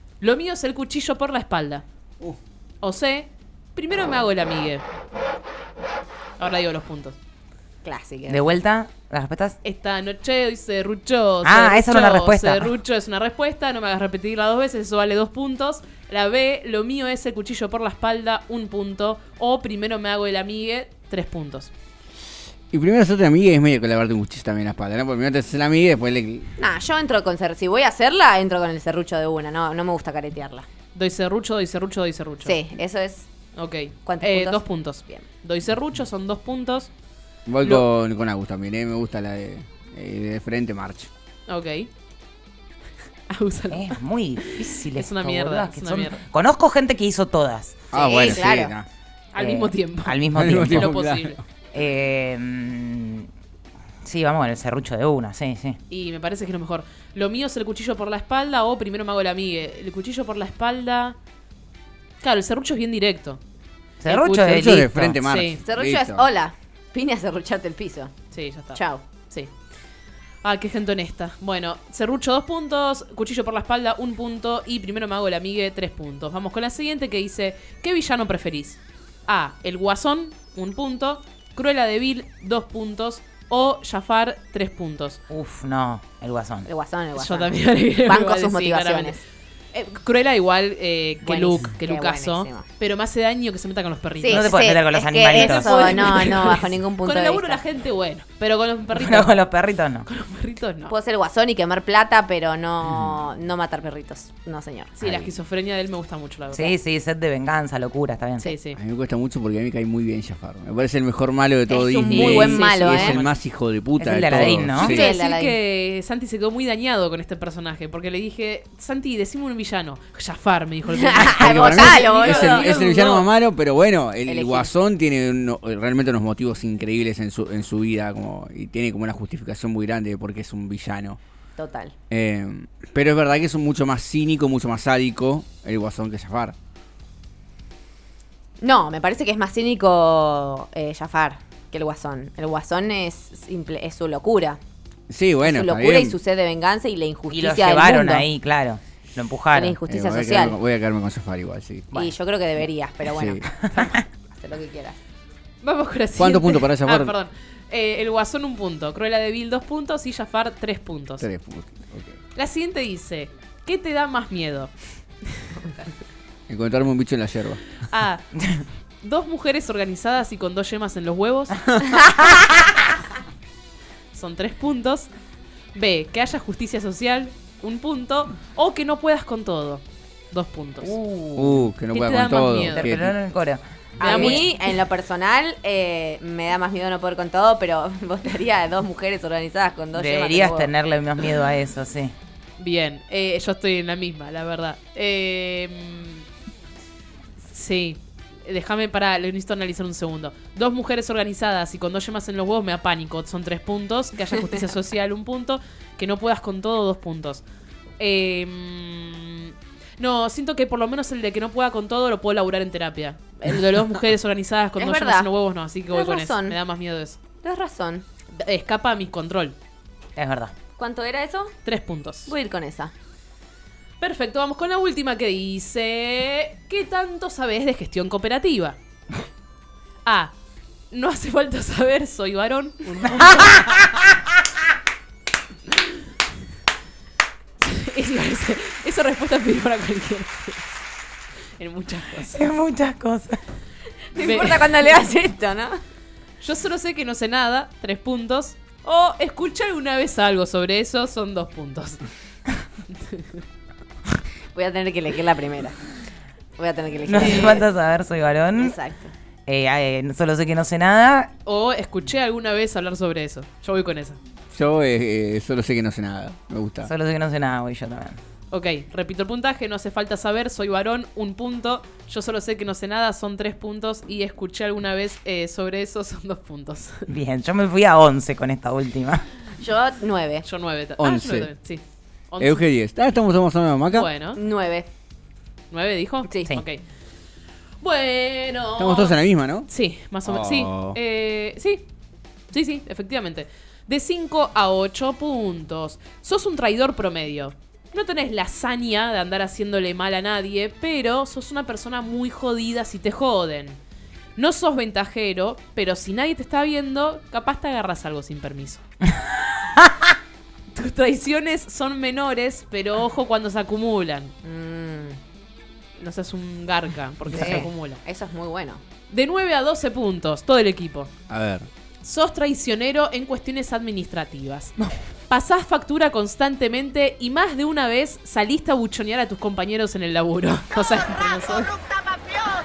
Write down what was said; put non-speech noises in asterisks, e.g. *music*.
Lo mío es el cuchillo por la espalda. O C. Primero me hago el amigue. Ahora digo los puntos. Clásica. De vuelta, las respuestas. Esta noche doy serrucho. Ah, esa no es la serrucho, respuesta. Serrucho es una respuesta, no me hagas repetirla dos veces, eso vale dos puntos. La B, lo mío es el cuchillo por la espalda, un punto. O primero me hago el amigue, tres puntos. Y primero hacerte la amiga y es medio que lavarte un cuchillo también en la espalda, ¿no? Porque primero te haces la amiga y después le. Nah, Ah, yo entro con ser. Si voy a hacerla, entro con el serrucho de una. No, no me gusta caretearla. Doy serrucho, doy serrucho, doy serrucho. Sí, eso es. Ok. ¿Cuántos Eh, puntos? Dos puntos. Bien. Doy serrucho, son dos puntos. Voy Lo- con, con Agus también, ¿eh? Me gusta la de, eh, de frente marcha. Ok. *laughs* Eh. Abúsalo. Es muy difícil Es una esto, mierda, boludas, es que una son- mierda. Conozco gente que hizo todas. ah, Sí, bueno, claro. sí. no. Al eh, mismo tiempo. *laughs* Al mismo Al mismo tiempo. En lo tiempo, posible. claro. Eh, mm, sí, vamos con el serrucho de una, sí, sí. Y me parece que es lo mejor. Lo mío es el cuchillo por la espalda o primero me hago el amigue. El cuchillo por la espalda. Claro, el serrucho es bien directo. Serrucho de, Serrucho de listo. frente marcha. Sí. Serrucho Listo. es hola. Vine a serrucharte el piso. Sí, ya está. Chao. Sí. Ah, qué gente honesta. Bueno, serrucho dos puntos, cuchillo por la espalda un punto y primero me hago el amigue tres puntos. Vamos con la siguiente que dice, ¿qué villano preferís? A, el guasón, un punto, Cruella de Vil, dos puntos o Jafar, tres puntos. Uf, no, el guasón. El guasón, el guasón. *laughs* Yo también agregué, Banco igual, sus sí, motivaciones. claramente. Eh, Cruella igual eh, que Buenísimo, Luke, que qué Lucaso. buenísimo. Pero me hace daño que se meta con los perritos. No te puedes meter con los es que animalitos. Eso, no, no, *laughs* *laughs* bajo ningún punto Con el de laburo vista. la gente, bueno. Pero con los perritos. Pero con los perritos no. Con los perritos no. Puedo ser guasón y quemar plata, pero no, Mm. no matar perritos. No, señor. Sí, la esquizofrenia de él me gusta mucho, la verdad. Sí, sí, set de venganza, locura, está bien. sí. sí. A mí me cuesta mucho porque a mí me cae muy bien Jafar. Me parece el mejor malo de todo Es un Disney. muy buen y malo, Es ¿eh? el más hijo de puta Es el de todos. Aladdin, ¿no? Sí. Sí. Quiero decir Aladdin. que Santi se quedó muy dañado con este personaje, porque le dije, Santi, decime un villano. Jafar, me *laughs* dijo el primero. Porque para mí Votalo, es, boludo. el, es el villano más malo, pero bueno, el Elegí. Guasón tiene uno- realmente unos motivos increíbles en su, en su vida como, y tiene como una justificación muy grande de por qué es un villano. Total. Eh, pero es verdad que es un mucho más cínico, mucho más sádico el Guasón que Jafar. No, me parece que es más cínico eh, Jafar que el guasón. El guasón es, simple, es su locura. Sí, bueno, su está locura y bien. su sed de venganza y la Y injusticia lo del llevaron mundo. ahí, claro. Lo Y la empujaron. Eh, injusticia voy, a social. quedarme, voy a quedarme con Jafar igual, sí. Y yo creo que deberías, pero bueno, *laughs* Sí. haz lo que quieras. *laughs* Vamos con la ¿Cuántos siguiente. puntos para Jafar? Ah, perdón. Eh, el Guasón un punto, Cruella de Vil dos puntos y Jafar tres puntos. Tres puntos, ok. La siguiente dice, ¿qué te da más miedo? Encontrarme un bicho en la yerba. A. Ah, Dos mujeres organizadas y con dos yemas en los huevos. Son tres puntos. B. Que haya justicia social. Un punto. O que no puedas con todo. Dos puntos. Uh, Uh, que no ¿Qué pueda te da con más todo. miedo? que- interpelaron el coro. Me da A mí, en lo personal, eh, me da más miedo no poder con todo, pero *laughs* votaría a dos mujeres organizadas con dos yemas en Deberías huevo. tenerle más miedo a eso, sí. Bien. Eh, yo estoy en la misma, la verdad. Eh, mm, sí. Déjame para, lo necesito analizar un segundo. Dos mujeres organizadas y con dos yemas en los huevos me da pánico. Son tres puntos. Que haya *laughs* justicia social, un punto. Que no puedas con todo, dos puntos. Eh, mm, no, siento que por lo menos el de que no pueda con todo lo puedo laburar en terapia. El de las dos *laughs* mujeres organizadas con Es dos verdad. yemas en los huevos no, así que voy Tenés con razón. eso. Me da más miedo eso. Tienes razón. Escapa a mi control. Es *laughs* verdad. ¿Cuánto era eso? Tres puntos. Voy a ir con *laughs* esa. Perfecto, vamos con la última que dice: ¿Qué tanto sabes de gestión cooperativa? A. No hace falta saber, soy varón. *laughs* Un punto. Es- esa- Esa respuesta pidió para cualquiera. En muchas cosas. Hay muchas cosas. No Ve- importa cuando leas esto, ¿no? Yo solo sé que no sé nada, tres puntos. O escuché alguna vez algo sobre eso, son dos puntos. Voy a tener que elegir la primera. Voy a tener que elegir No la hace primera. falta saber, soy *laughs* varón. Exacto. Eh, eh, solo sé que no sé nada. O escuché alguna vez hablar sobre eso. Yo voy con esa. Yo eh, eh, solo sé que no sé nada. Me gusta. Solo sé que no sé nada, voy yo también. Ok, repito el puntaje, no hace falta saber, soy varón, un punto. Yo solo sé que no sé nada, son tres puntos. Y escuché alguna vez eh, sobre eso, *laughs* son dos puntos. Bien, yo me fui a 11 con esta última. Yo, nueve. Yo nueve. ta- ah, Once. yo nueve, sí. Once. Euge 10. Ah, estamos tomando una hamaca. Bueno, Nueve. nueve dijo. Sí. Sí. Ok. Bueno. Estamos todos en la misma, ¿no? Sí, más o menos. Oh. Sí, eh, sí, sí, sí, efectivamente. De 5 a 8 puntos. Sos un traidor promedio. No tenés la hazaña de andar haciéndole mal a nadie, pero sos una persona muy jodida si te joden. No sos ventajero, pero si nadie te está viendo, capaz te agarras algo sin permiso. Tus traiciones son menores, pero ojo cuando se acumulan. Mm, No seas un garca, porque sí. se acumula. Eso es muy bueno. De 9 a 12 puntos, todo el equipo. A ver. Sos traicionero en cuestiones administrativas. Pasás factura constantemente y más de una vez saliste a buchonear a tus compañeros en el laburo. *laughs* O sea, entre nosotros.